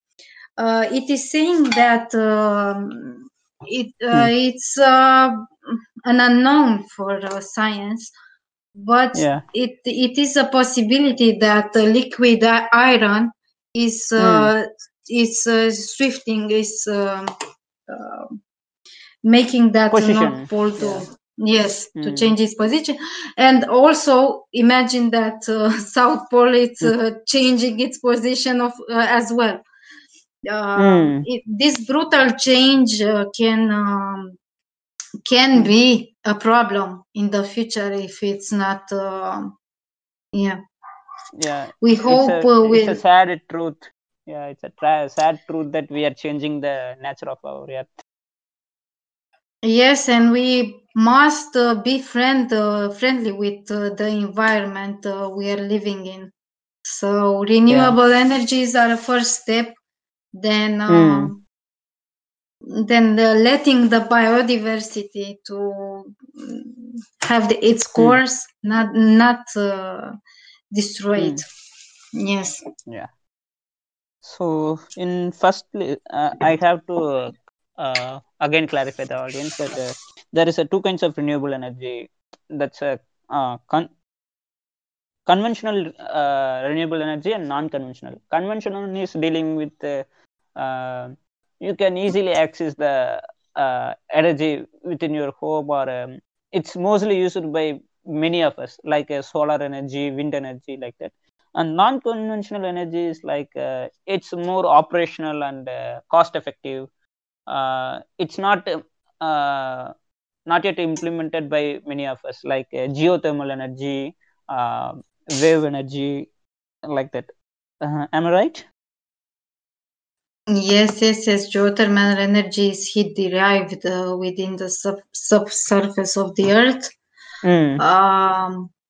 Uh, it is saying that um, it uh, Hmm. it's uh, an unknown for uh, science, but yeah it it is a possibility that liquid iron is uh, is uh, swifting is um, uh, making that north pole to yeah yes to Hmm. change its position and also imagine that uh, south pole it's Hmm. uh, changing its position of uh, as well um, Hmm. it, this brutal change uh, can um, can be a problem in the future if it's not um yeah. Yeah we hope a uh, it's a we'll sad truth. Yeah it's a tra- sad truth that we are changing the nature of our earth. Yes and we must uh, be friend uh, friendly with uh, the environment uh, we are living in. So yeah. renewable energies are a first step then Hmm. um, then the letting the biodiversity to mm, have the, its Hmm. course not not uh, destroyed Hmm. yes yeah so in first place uh, i have to uh, again clarify the audience that uh, there is a two kinds of renewable energy that's a uh, con- conventional uh, renewable energy and non-conventional conventional is dealing with uh, you can easily access the uh, energy within your home or um, it's mostly used by many of us like uh, solar energy wind energy like that. And non-conventional energy is like uh, it's more operational and uh, cost effective uh, it's not uh, not yet implemented by many of us like uh, geothermal energy wave energy like that. Uh, am i right Yes, yes, yes. Geothermal energy is heat derived uh, within the sub subsurface of the Earth. Mm. Um,